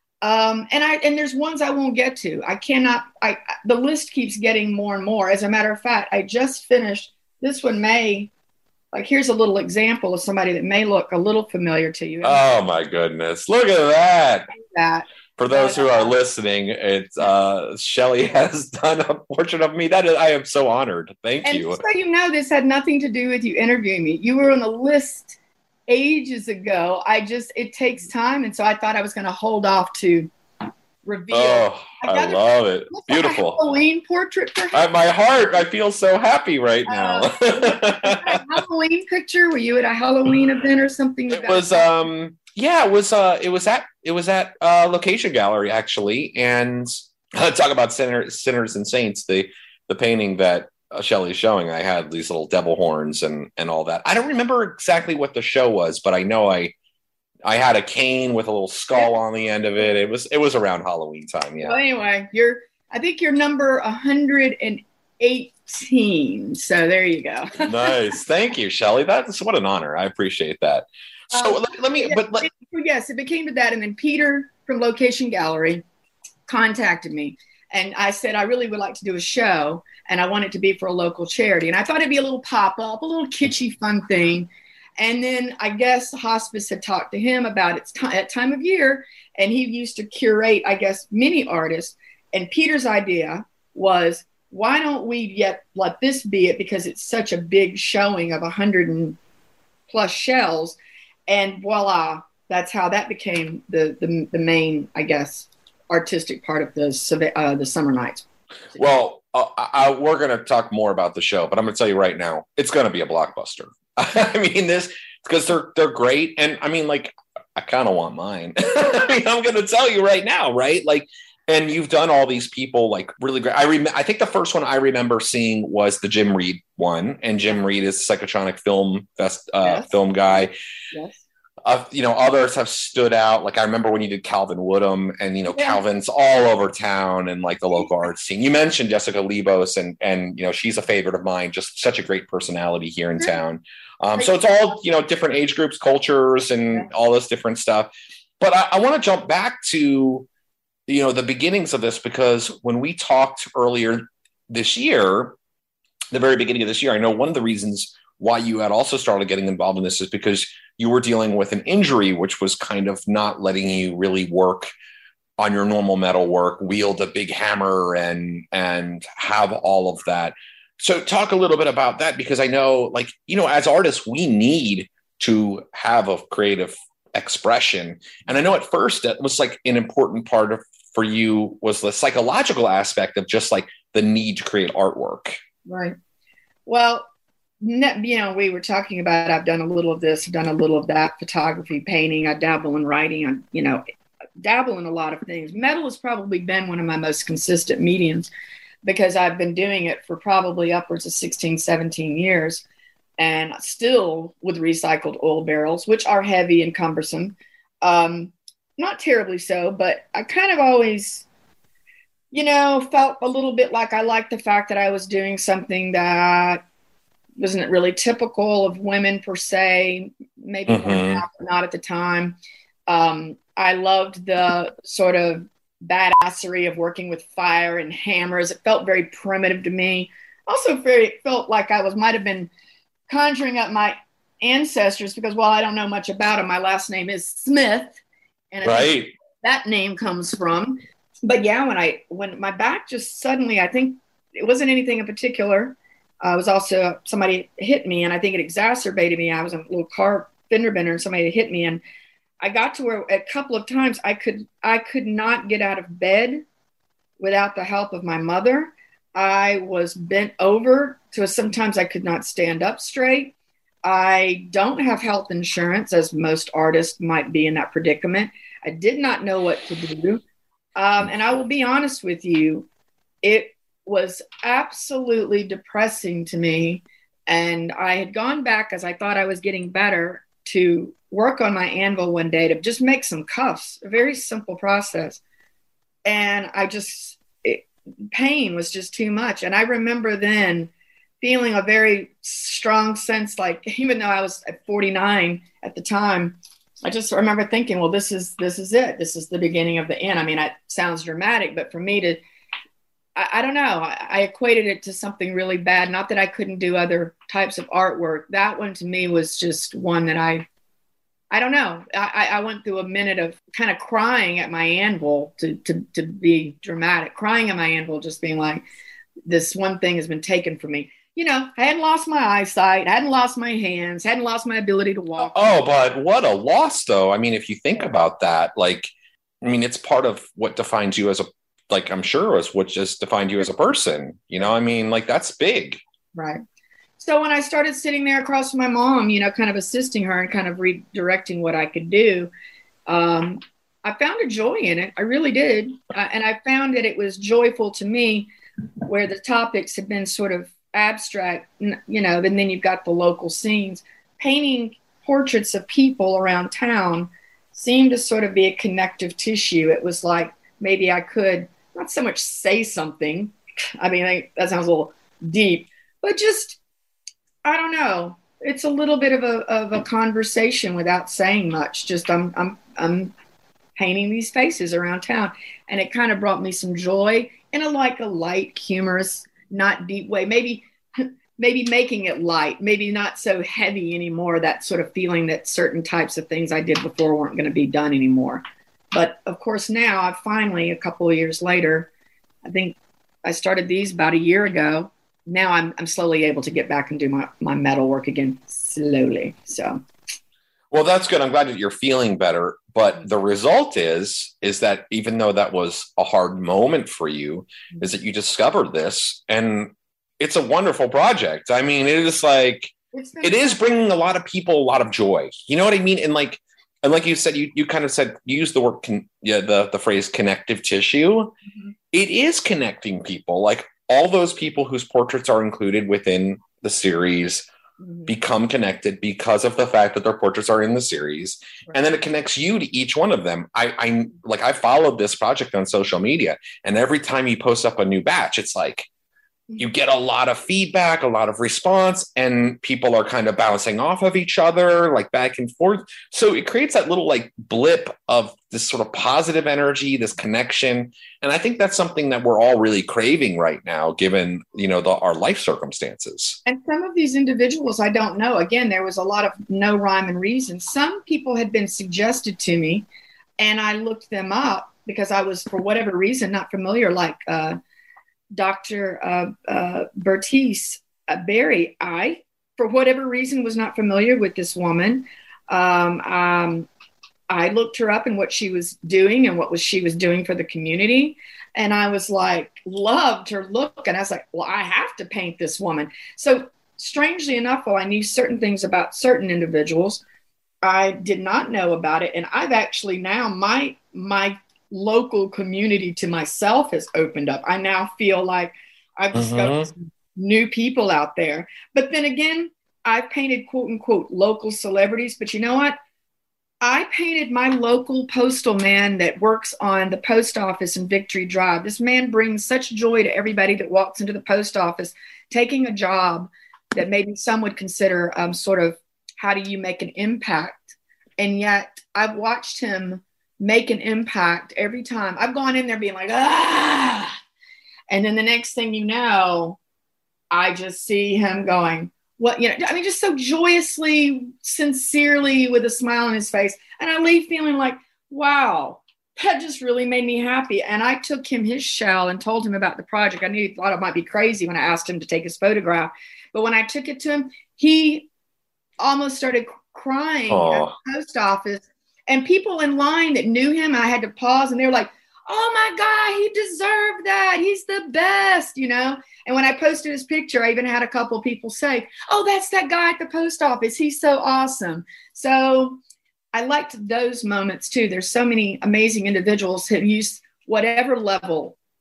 um, and I and there's ones I won't get to. I cannot. I the list keeps getting more and more. As a matter of fact, I just finished this one. May like here's a little example of somebody that may look a little familiar to you. Oh my goodness! Look at that. That for those who are listening, it's uh, Shelley has done a portrait of me. That is, I am so honored. Thank and you. so you know, this had nothing to do with you interviewing me. You were on the list ages ago. I just it takes time, and so I thought I was going to hold off to reveal. Oh, I, I love it. Beautiful Halloween portrait. At my heart, I feel so happy right uh, now. Uh, Halloween picture? Were you at a Halloween event or something? It was um yeah, it was uh it was at it was at uh location gallery actually. And uh, talk about sinners, sinners and saints, the the painting that Shelley's showing, I had these little devil horns and and all that. I don't remember exactly what the show was, but I know I I had a cane with a little skull on the end of it. It was it was around Halloween time, yeah. Well, anyway, you're I think you're number 118. So there you go. nice. Thank you, Shelley. That's what an honor. I appreciate that. So um, let, let, me, but let, yes, it became to that. And then Peter from Location Gallery contacted me and I said, I really would like to do a show and I want it to be for a local charity. And I thought it'd be a little pop up, a little kitschy, fun thing. And then I guess hospice had talked to him about its t- at uh, time of year, and he used to curate, I guess, many artists. And Peter's idea was, why don't we yet let this be it because it's such a big showing of a hundred and plus shells and voila, that's how that became the the, the main, I guess, artistic part of the uh, the summer nights. Well, uh, I, we're going to talk more about the show, but I'm going to tell you right now, it's going to be a blockbuster. I mean, this because they're they're great, and I mean, like, I kind of want mine. I mean, I'm going to tell you right now, right? Like, and you've done all these people like really great. I rem- I think the first one I remember seeing was the Jim Reed one, and Jim Reed is a psychotronic film fest uh, yes. film guy. Yes uh, you know, others have stood out. Like I remember when you did Calvin Woodham, and you know, yeah. Calvin's all over town and like the local art scene. You mentioned Jessica Lebos, and and you know, she's a favorite of mine. Just such a great personality here in town. Um, so it's all you know, different age groups, cultures, and all this different stuff. But I, I want to jump back to you know the beginnings of this because when we talked earlier this year, the very beginning of this year, I know one of the reasons why you had also started getting involved in this is because you were dealing with an injury, which was kind of not letting you really work on your normal metal work, wield a big hammer and and have all of that. So talk a little bit about that because I know like, you know, as artists, we need to have a creative expression. And I know at first it was like an important part of for you was the psychological aspect of just like the need to create artwork. Right. Well, you know, we were talking about I've done a little of this, I've done a little of that, photography, painting, I dabble in writing, I, you know, dabble in a lot of things. Metal has probably been one of my most consistent mediums because I've been doing it for probably upwards of 16, 17 years and still with recycled oil barrels, which are heavy and cumbersome. Um, not terribly so, but I kind of always, you know, felt a little bit like I liked the fact that I was doing something that wasn't it really typical of women per se, maybe mm-hmm. not at the time. Um, I loved the sort of badassery of working with fire and hammers. It felt very primitive to me. Also, very felt like I was might have been conjuring up my ancestors because while I don't know much about them, my last name is Smith, and right. that name comes from. But yeah, when I when my back just suddenly, I think it wasn't anything in particular. I was also somebody hit me, and I think it exacerbated me. I was a little car fender bender, and somebody hit me, and I got to where a couple of times I could I could not get out of bed without the help of my mother. I was bent over so sometimes I could not stand up straight. I don't have health insurance, as most artists might be in that predicament. I did not know what to do. Um, and I will be honest with you, it was absolutely depressing to me. And I had gone back as I thought I was getting better to work on my anvil one day to just make some cuffs, a very simple process. And I just, it, pain was just too much. And I remember then feeling a very strong sense, like even though I was at 49 at the time, I just remember thinking, well, this is this is it. This is the beginning of the end. I mean, it sounds dramatic, but for me to I, I don't know. I, I, equated it to something really bad. Not that I couldn't do other types of artwork. That one to me was just one that I, I don't know. I, I went through a minute of kind of crying at my anvil to, to, to be dramatic, crying at my anvil, just being like, this one thing has been taken from me. You know, I hadn't lost my eyesight, I hadn't lost my hands, hadn't lost my ability to walk. Oh, but what a loss, though. I mean, if you think about that, like, I mean, it's part of what defines you as a like I'm sure was what just defined you as a person. You know, I mean, like that's big. Right. So when I started sitting there across from my mom, you know, kind of assisting her and kind of redirecting what I could do, um, I found a joy in it. I really did. Uh, and I found that it was joyful to me where the topics had been sort of abstract, you know, and then you've got the local scenes. Painting portraits of people around town seemed to sort of be a connective tissue. It was like maybe I could not so much say something. I mean, I, that sounds a little deep, but just, I don't know. It's a little bit of a, of a conversation without saying much. Just I'm, I'm, I'm painting these faces around town. And it kind of brought me some joy in a like a light, humorous, not deep way. Maybe, maybe making it light, maybe not so heavy anymore. That sort of feeling that certain types of things I did before weren't going to be done anymore. But of course, now I finally, a couple of years later, I think I started these about a year ago. Now I'm, I'm slowly able to get back and do my, my metal work again, slowly. So, well, that's good. I'm glad that you're feeling better. But the result is, is that even though that was a hard moment for you, mm-hmm. is that you discovered this and it's a wonderful project. I mean, it is like, it is bringing a lot of people a lot of joy. You know what I mean? And like, and like you said, you, you kind of said you use the word con- yeah the the phrase connective tissue. Mm-hmm. It is connecting people, like all those people whose portraits are included within the series mm-hmm. become connected because of the fact that their portraits are in the series, right. and then it connects you to each one of them. I I like I followed this project on social media, and every time you post up a new batch, it's like you get a lot of feedback, a lot of response, and people are kind of bouncing off of each other, like back and forth. So it creates that little like blip of this sort of positive energy, this connection. And I think that's something that we're all really craving right now, given you know the, our life circumstances. And some of these individuals, I don't know. Again, there was a lot of no rhyme and reason. Some people had been suggested to me, and I looked them up because I was, for whatever reason, not familiar. Like. Uh, Dr. Uh, uh, Bertice uh, Berry, I, for whatever reason, was not familiar with this woman. Um, um, I looked her up and what she was doing and what was she was doing for the community. And I was like, loved her look. And I was like, well, I have to paint this woman. So strangely enough, while I knew certain things about certain individuals, I did not know about it. And I've actually now my my local community to myself has opened up. I now feel like I've discovered mm-hmm. new people out there. But then again, I've painted quote unquote local celebrities, but you know what? I painted my local postal man that works on the post office in Victory Drive. This man brings such joy to everybody that walks into the post office, taking a job that maybe some would consider um, sort of how do you make an impact? And yet I've watched him make an impact every time. I've gone in there being like, ah. And then the next thing you know, I just see him going, what, you know, I mean, just so joyously, sincerely with a smile on his face. And I leave feeling like, wow, that just really made me happy. And I took him his shell and told him about the project. I knew he thought it might be crazy when I asked him to take his photograph. But when I took it to him, he almost started crying Aww. at the post office and people in line that knew him, I had to pause and they were like, oh my God, he deserved that. He's the best, you know? And when I posted his picture, I even had a couple people say, oh, that's that guy at the post office. He's so awesome. So I liked those moments too. There's so many amazing individuals who use whatever level